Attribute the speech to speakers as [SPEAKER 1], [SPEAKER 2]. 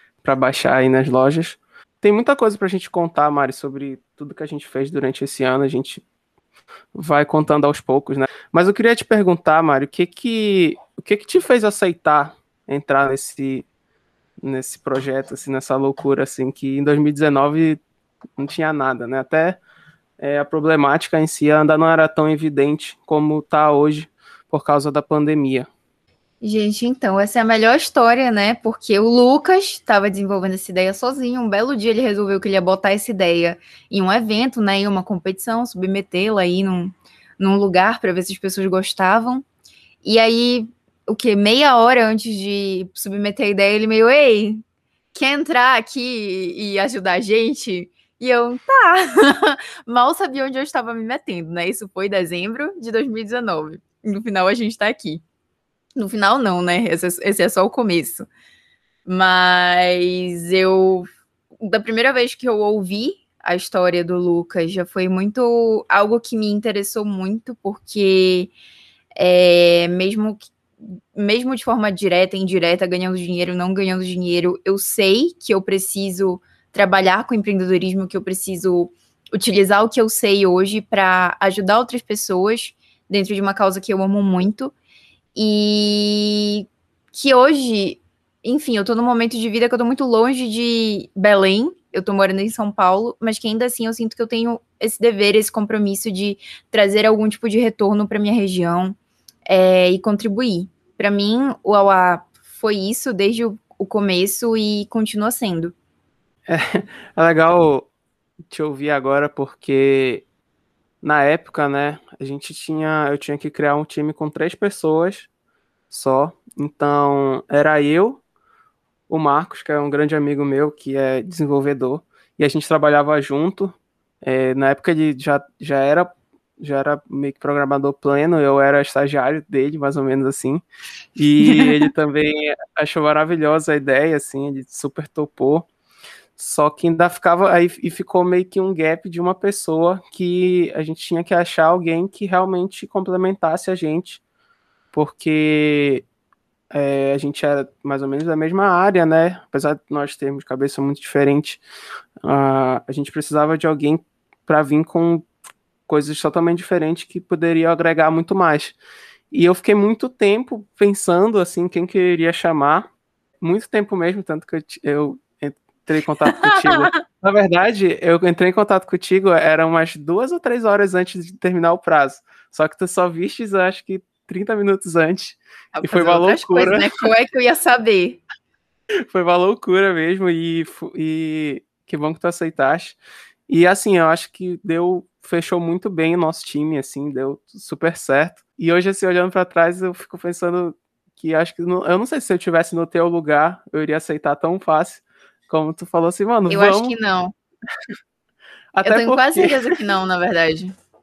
[SPEAKER 1] para baixar aí nas lojas. Tem muita coisa para a gente contar, Mari, sobre tudo que a gente fez durante esse ano. A gente vai contando aos poucos, né? Mas eu queria te perguntar, Mari, o que que, o que, que te fez aceitar entrar nesse, nesse projeto, assim, nessa loucura, assim, que em 2019 não tinha nada, né? Até é, a problemática em si ainda não era tão evidente como está hoje por causa da pandemia.
[SPEAKER 2] Gente, então, essa é a melhor história, né? Porque o Lucas estava desenvolvendo essa ideia sozinho. Um belo dia ele resolveu que ele ia botar essa ideia em um evento, né? Em uma competição, submetê-la aí num, num lugar para ver se as pessoas gostavam. E aí o que? Meia hora antes de submeter a ideia, ele meio, ei, quer entrar aqui e ajudar a gente? E eu, tá. Mal sabia onde eu estava me metendo, né? Isso foi dezembro de 2019. No final a gente tá aqui. No final, não, né? Esse, é, esse é só o começo. Mas eu. Da primeira vez que eu ouvi a história do Lucas, já foi muito. algo que me interessou muito, porque é, mesmo que mesmo de forma direta, indireta, ganhando dinheiro, não ganhando dinheiro, eu sei que eu preciso trabalhar com empreendedorismo, que eu preciso utilizar o que eu sei hoje para ajudar outras pessoas dentro de uma causa que eu amo muito. E que hoje, enfim, eu tô num momento de vida que eu tô muito longe de Belém, eu tô morando em São Paulo, mas que ainda assim eu sinto que eu tenho esse dever, esse compromisso de trazer algum tipo de retorno para minha região é, e contribuir. Para mim, o AUA foi isso desde o, o começo e continua sendo.
[SPEAKER 1] É, é legal te ouvir agora porque na época, né, a gente tinha, eu tinha que criar um time com três pessoas só. Então, era eu, o Marcos, que é um grande amigo meu, que é desenvolvedor, e a gente trabalhava junto. É, na época ele já, já era já era meio que programador pleno, eu era estagiário dele, mais ou menos assim. E ele também achou maravilhosa a ideia, assim, ele super topou. Só que ainda ficava aí e ficou meio que um gap de uma pessoa que a gente tinha que achar alguém que realmente complementasse a gente, porque é, a gente era mais ou menos da mesma área, né? Apesar de nós termos cabeça muito diferente, uh, a gente precisava de alguém para vir com coisas totalmente diferentes que poderiam agregar muito mais. E eu fiquei muito tempo pensando assim quem que eu iria chamar, muito tempo mesmo, tanto que eu, eu entrei em contato contigo. Na verdade, eu entrei em contato contigo, eram umas duas ou três horas antes de terminar o prazo. Só que tu só vistes, acho que 30 minutos antes. e foi uma loucura. Coisas,
[SPEAKER 2] né? Como é que eu ia saber?
[SPEAKER 1] foi uma loucura mesmo, e, e que bom que tu aceitaste. E assim, eu acho que deu, fechou muito bem o nosso time, assim, deu super certo. E hoje, assim, olhando para trás, eu fico pensando que acho que não, eu não sei se eu tivesse no teu lugar, eu iria aceitar tão fácil como tu falou assim, mano.
[SPEAKER 2] Eu
[SPEAKER 1] vamos...
[SPEAKER 2] acho que não. até eu tenho porque... quase certeza que não, na verdade.